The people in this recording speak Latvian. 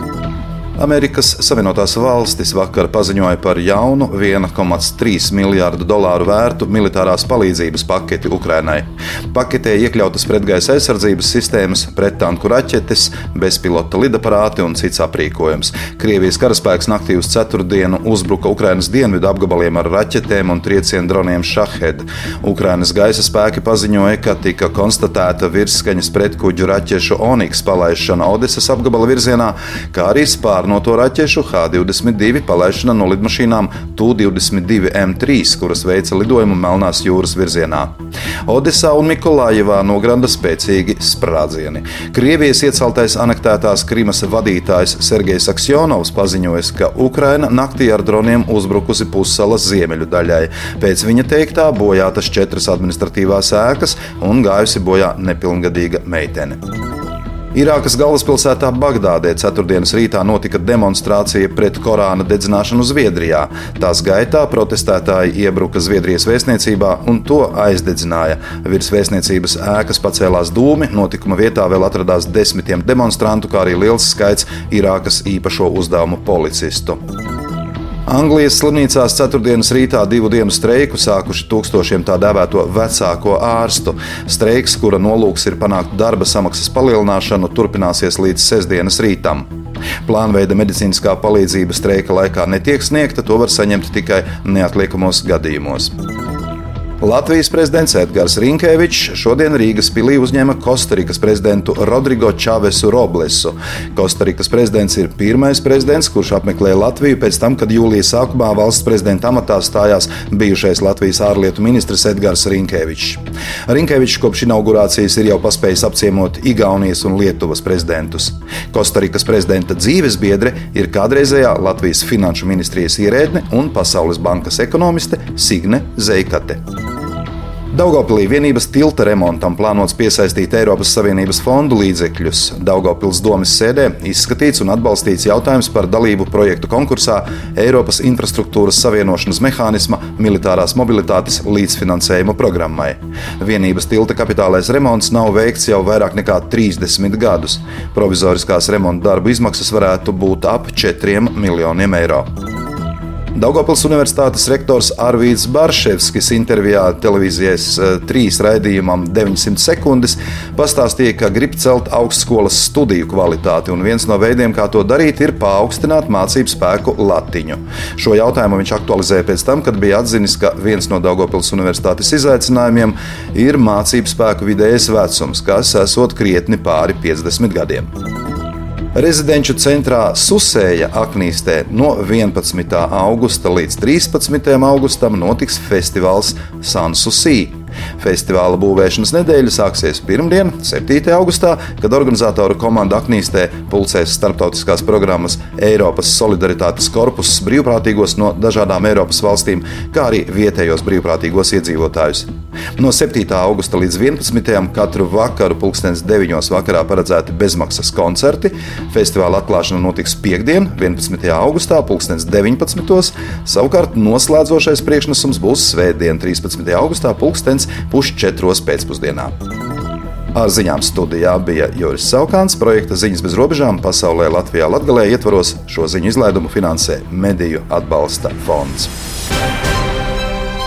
Amerikas Savienotās valstis vakar paziņoja par jaunu 1,3 miljārdu dolāru vērtu militārās palīdzības paketi Ukrainai. Paketē iekļautas pretgaisa aizsardzības sistēmas, prettanku raķetes, bezpilota lidaparāti un cits aprīkojums. Krievijas karaspēks naktī uz ceturtdienu uzbruka Ukrainas dienvidu apgabaliem ar raķetēm un triecienu droniem Šahed. Ukrainas gaisa spēki paziņoja, ka tika konstatēta virsskaņas pretkuģu raķešu Oniks palaišana Odesas apgabala virzienā, kā arī spārnu plānoto raķešu H-22 palaišana no lidmašīnām Tu-22 M3, kuras veica lidojumu Melnās jūras virzienā. Odesā un Mikolājevā nogranda spēcīgi sprādzieni. Krievijas ieceltais anektētās Krimas vadītājs Sergejs Aksjonovs paziņoja, ka Ukraina naktī ar droniem uzbrukusi pussalas ziemeļu daļai. Pēc viņa teiktā bojātas četras administratīvās ēkas un gājusi bojā nepilngadīga meitene. Irākas galvaspilsētā Bagdādē ceturtdienas rītā notika demonstrācija pret Korāna dedzināšanu Zviedrijā. Tās gaitā protestētāji iebruka Zviedrijas vēstniecībā un to aizdedzināja. Virs vēstniecības ēkas pacēlās dūmi, notikuma vietā vēl atradās desmitiem demonstrantu, kā arī liels skaits Irākas īpašo uzdevumu policistu. Anglijas slimnīcās ceturtdienas rītā divu dienu streiku sākuši tūkstošiem tā dēvēto vecāko ārstu. Streiks, kura nolūks ir panākt darba samaksas palielināšanu, turpināsies līdz sestdienas rītam. Plānveida medicīniskā palīdzība streika laikā netiek sniegta, to var saņemt tikai neatliekamos gadījumos. Latvijas prezidents Edgars Rinkevičs šodien Rīgas pilī uzņēma Kostarikas prezidentu Rodrigo Čavesu Roblesu. Kostarikas prezidents ir pirmais prezidents, kurš apmeklē Latviju pēc tam, kad jūlijas sākumā valsts prezidenta amatā stājās bijušais Latvijas ārlietu ministrs Edgars Rinkevičs. Rinkevičs kopš inaugurācijas ir jau paspējis apciemot Igaunijas un Lietuvas prezidentus. Kostarikas prezidenta dzīves biedre ir kādreizējā Latvijas finanšu ministrijas ierēdne un Pasaules bankas ekonomiste Signe Zeikate. Daugopilī vienības tilta remontam plānots piesaistīt Eiropas Savienības fondu līdzekļus. Daugopils domas sēdē izskatīts un atbalstīts jautājums par dalību projektu konkursā Eiropas infrastruktūras savienošanas mehānisma militārās mobilitātes līdzfinansējuma programmai. Vienības tilta kapitālais remonts nav veikts jau vairāk nekā 30 gadus. Provizoriskās remonta darbu izmaksas varētu būt ap 4 miljoniem eiro. Daugopils Universitātes rektors Arvīts Barševskis intervijā televīzijas eh, trīs raidījumam 900 sekundes pastāstīja, ka grib celt augstskolas studiju kvalitāti, un viens no veidiem, kā to darīt, ir paaugstināt mācību spēku latiņu. Šo jautājumu viņš aktualizēja pēc tam, kad bija atzinis, ka viens no Daugopils Universitātes izaicinājumiem ir mācību spēku vidējais vecums, kas esot krietni pāri 50 gadiem. Rezidenču centrā Susēja Aknīstē no 11. augusta līdz 13. augustam notiks festivāls Sansusī. Festivāla būvēšanas nedēļa sāksies pirmdien, 7. augustā, kad organizatoru komanda Aknīstē pulcēs starptautiskās programmas Eiropas Solidaritātes korpusus brīvprātīgos no dažādām Eiropas valstīm, kā arī vietējos brīvprātīgos iedzīvotājus. No 7. augusta līdz 11. katru vakaru, pulkstenes 9. vakarā paredzēti bezmaksas koncerti. Festivāla atklāšana notiks piekdien, 11. augustā, pulkstenes 19. Savukārt noslēdzošais priekšnesums būs svētdien, 13. augustā, pulkstenes pusčetros pēcpusdienā. Ar ziņām studijā bija Juris Saukāns, projekta Ziņas bez robežām pasaulē Latvijā Latgalē ietvaros šo ziņu izlaidumu finansē Mediju atbalsta fonds.